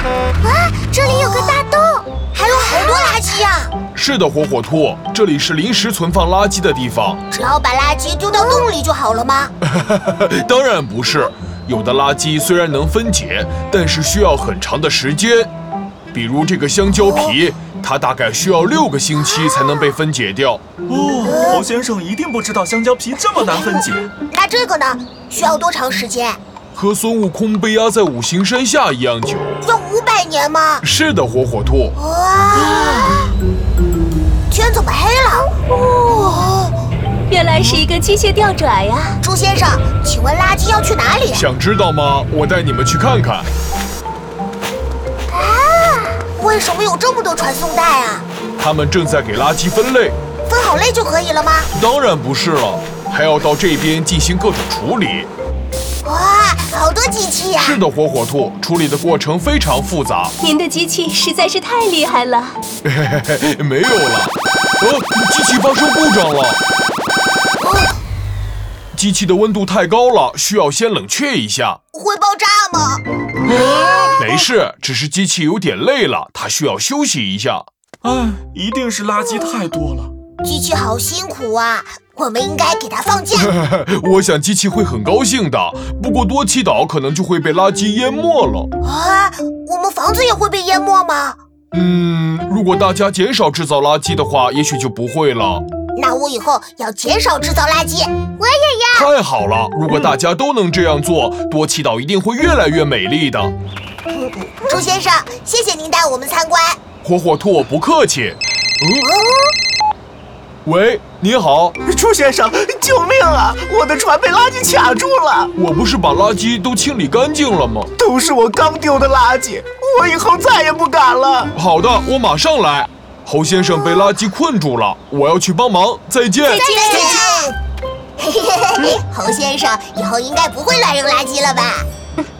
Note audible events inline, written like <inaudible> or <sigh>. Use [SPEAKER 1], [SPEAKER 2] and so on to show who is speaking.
[SPEAKER 1] 这里有个大洞，还有好多垃圾啊呀、
[SPEAKER 2] 是的，火火兔，这里是临时存放垃圾的地方。
[SPEAKER 1] 只要把垃圾丢到洞里就好了吗？
[SPEAKER 2] <laughs> 当然不是，有的垃圾虽然能分解，但是需要很长的时间。比如这个香蕉皮，它大概需要六个星期才能被分解掉。
[SPEAKER 3] 哦，侯先生一定不知道香蕉皮这么难分解。
[SPEAKER 1] 那这个呢？需要多长时间？
[SPEAKER 2] 和孙悟空被压在五行山下一样久。
[SPEAKER 1] 要五百年吗？
[SPEAKER 2] 是的，火火兔，
[SPEAKER 1] 哇！天怎么黑了？哦，
[SPEAKER 4] 原来是一个机械吊爪呀！
[SPEAKER 1] 朱先生，请问垃圾要去哪里？
[SPEAKER 2] 想知道吗？我带你们去看看。
[SPEAKER 1] 为什么有这么多传送带啊？
[SPEAKER 2] 他们正在给垃圾分类。
[SPEAKER 1] 分好类就可以了吗？
[SPEAKER 2] 当然不是了，还要到这边进行各种处理。
[SPEAKER 1] 哇，好多机器呀、
[SPEAKER 2] 是的，火火兔，处理的过程非常复杂。
[SPEAKER 4] 您的机器实在是太厉害了。
[SPEAKER 2] 嘿嘿嘿，没有了。哦，机器发生故障了。
[SPEAKER 1] 哦
[SPEAKER 2] 机器的温度太高了，需要先冷却一下。
[SPEAKER 1] 会爆炸吗？
[SPEAKER 2] 没事，只是机器有点累了，它需要休息一下。 <laughs>
[SPEAKER 3] 唉，啊一定是垃圾太多了。
[SPEAKER 1] 机器好辛苦啊，我们应该给它放假。
[SPEAKER 2] 我想机器会很高兴的，不过多祈祷可能就会被垃圾淹没了。
[SPEAKER 1] 啊，我们房子也会被淹没吗？
[SPEAKER 2] 嗯，如果大家减少制造垃圾的话，也许就不会了。
[SPEAKER 1] 那我以后要减少制造垃圾。我也要。
[SPEAKER 2] 太好了，如果大家都能这样做，多祈祷一定会越来越美丽的。
[SPEAKER 1] 朱先生，谢谢您带我们参观。
[SPEAKER 2] 火火兔，不客气。
[SPEAKER 1] 嗯
[SPEAKER 2] 喂，你好，
[SPEAKER 5] 朱先生，救命啊！我的船被垃圾卡住了，
[SPEAKER 2] 我不是把垃圾都清理干净了吗？
[SPEAKER 5] 都是我刚丢的垃圾，我以后再也不敢了。
[SPEAKER 2] 好的，我马上来。侯先生被垃圾困住了，我要去帮忙。再见。
[SPEAKER 1] 再见。嘿嘿嘿嘿，侯先生以后应该不会乱扔垃圾了吧？